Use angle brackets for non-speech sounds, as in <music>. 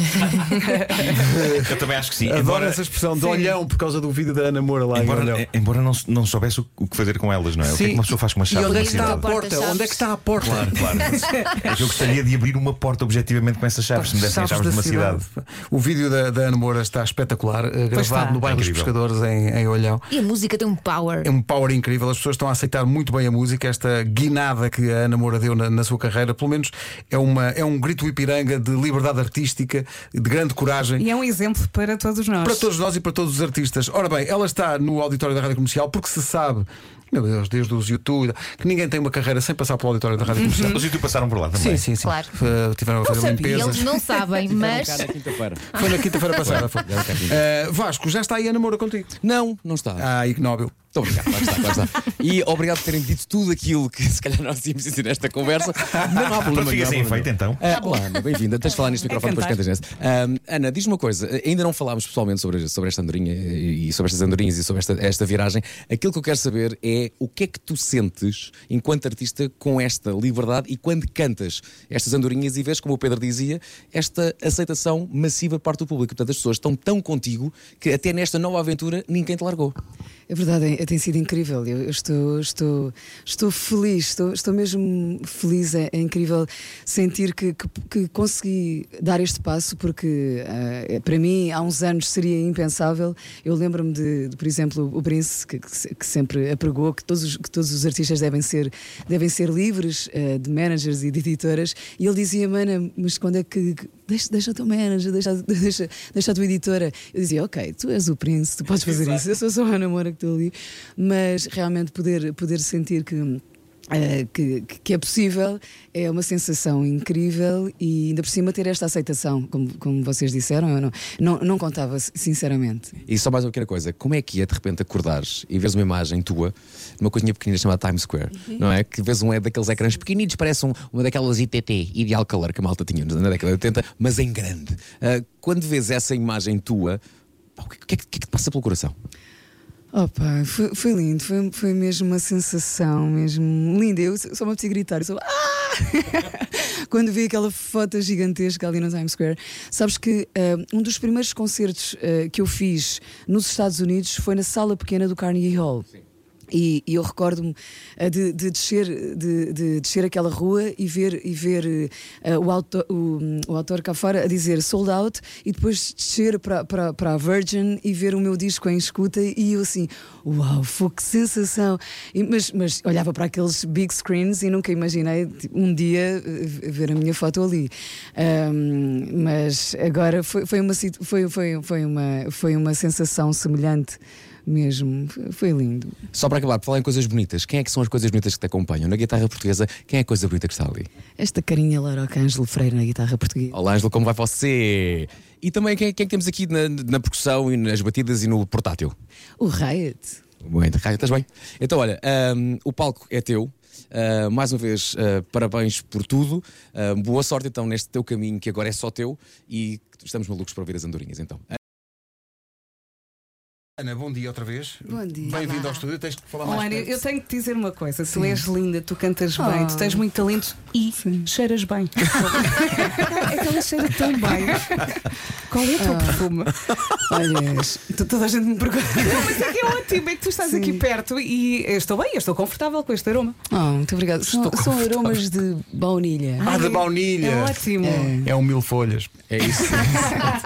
Eu também acho que sim. Adoro Embora, essa expressão de olhão por causa do vídeo da Ana Moura lá em Olhão. embora, embora não, não soubesse o- o que fazer com elas, não é? O que é que uma pessoa faz com uma chave E onde é que de uma está a cidade? porta? Porta-chaves. Onde é que está a porta? Claro, <laughs> claro. Mas eu gostaria de abrir uma porta objetivamente com essas chaves, se me dessem as Chaves chaves da de uma cidade. O vídeo da, da Ana Moura está espetacular, eh, gravado está. no bairro dos Incrível. Pescadores, em, em Olhão. E a música tem um power. É um power incrível, as pessoas estão a aceitar muito bem a música. Esta guinada que a Ana Moura deu na, na sua carreira, pelo menos, é, uma, é um grito ipiranga de liberdade artística, de grande coragem. E é um exemplo para todos nós. Para todos nós e para todos os artistas. Ora bem, ela está no auditório da Rádio Comercial porque se sabe, meu Deus, desde os YouTube, que ninguém tem uma carreira sem passar pelo auditório <laughs> da Rádio Comercial. Os YouTube passaram por lá Sim, também. sim, sim. Claro. Eh, tiveram a Não fazer sabia, limpezas. eles não <laughs> sabem, mas um um quinta-feira. Foi na <laughs> quinta-feira passada. foi. Já cá tinha. Eh, Vasco, já está aí a namora contigo. Não, não está. Ah, ignóbil. Muito obrigado, lá está, lá está. E obrigado por terem dito tudo aquilo que se calhar nós íamos dizer nesta conversa. Não há Pronto, problema. fica sem não há problema. efeito então. Ah, olá, Ana, bem-vinda. Tens de falar neste microfone, depois cantar. cantas nesse. Ahm, Ana, diz-me uma coisa. Ainda não falámos pessoalmente sobre, sobre esta andorinha e e sobre estas andorinhas e sobre esta, esta viragem. Aquilo que eu quero saber é o que é que tu sentes enquanto artista com esta liberdade e quando cantas estas andorinhas e vês, como o Pedro dizia, esta aceitação massiva por parte do público. Portanto, as pessoas estão tão contigo que até nesta nova aventura ninguém te largou. É verdade, é- tem sido incrível. Eu eu estou, estou, estou feliz, estou, estou mesmo feliz. É, é incrível sentir que, que, que consegui dar este passo, porque ah, é- para mim há uns anos seria impensável. Eu lembro-me de, de, por exemplo, o Prince, que, que se- que sempre apregou que todos, os, que todos os artistas devem ser, devem ser livres ah, de managers e de editoras, e ele dizia: Mana, mas quando é que. que- Deixa, deixa o teu manager, deixa, deixa, deixa a tua editora. Eu dizia, ok, tu és o príncipe, tu podes fazer isso. Eu sou só a namora que estou ali. Mas realmente poder, poder sentir que. eh, que, que- que é possível, é uma sensação incrível e ainda por cima ter esta aceitação, como, como vocês disseram, eu não, não, não contava sinceramente. E só mais uma pequena coisa, como é que é de repente acordares e vês uma imagem tua numa coisinha pequenina chamada Times Square, não é? Que vês um é daqueles ecrãs pequeninos, parece um- uma daquelas ITT, Ideal Color, que a malta tinha na década de 80, mas em grande. Ah, quando vês essa imagem tua, pá, o que, o que é que, o que é que te passa pelo coração? Opa, foi, foi lindo, foi, foi mesmo uma sensação, mesmo linda. Eu só me apeteci gritar, eu sou. "Ah!" <laughs> Quando vi aquela foto gigantesca ali no Times Square. Sabes que ah, um dos primeiros concertos ah, que eu fiz nos Estados Unidos foi na sala pequena do Carnegie Hall. E, e eu recordo-me ah, de, de descer, de, de descer aquela rua e ver, e ver ah, o, autor, o, o autor cá fora a dizer sold out e depois descer para, para, para a Virgin e ver o meu disco em escuta e eu assim, uau, foi que sensação! E- mas, mas olhava para aqueles big screens e nunca imaginei tipo, um dia eh, ver a minha foto ali. Ahm, mas agora foi, foi, uma, situ- foi, foi, foi, uma, foi uma sensação semelhante mesmo, Foi- foi lindo. Só para acabar, por falar em coisas bonitas, quem é que são as coisas bonitas que te acompanham? Na guitarra portuguesa, quem é a coisa bonita que está ali? Esta carinha Laura Arcângelo Freire na guitarra portuguesa. Oh. Olá, Ângelo, como vai você? E também quem, quem é que temos aqui na, na percussão e nas batidas e no portátil? O Riot. Muito, Raio, estás bem? Então, olha, hum, o palco é teu. Uh, mais uma vez, uh, parabéns por tudo. Uh, boa sorte então neste teu caminho que agora é só teu e estamos malucos para ouvir as andorinhas então. Ana, bom dia outra vez. Bom dia. Bem-vindo ao estúdio, tens de falar mais. Olha, perto. eu tenho que te dizer uma coisa: tu és linda, tu cantas bem, Oh. tu tens muito talento e cheiras <laughs> bem. Aquela cheira tão bem. Qual é o teu perfume? Olha, Tu- Toda a gente me pergunta. Mas é que é ótimo, é que tu estás aqui perto e eu estou bem, eu estou confortável com este aroma. oh, muito obrigada. São, são aromas de baunilha. Ah, de baunilha. É ótimo. É um mil folhas. É isso.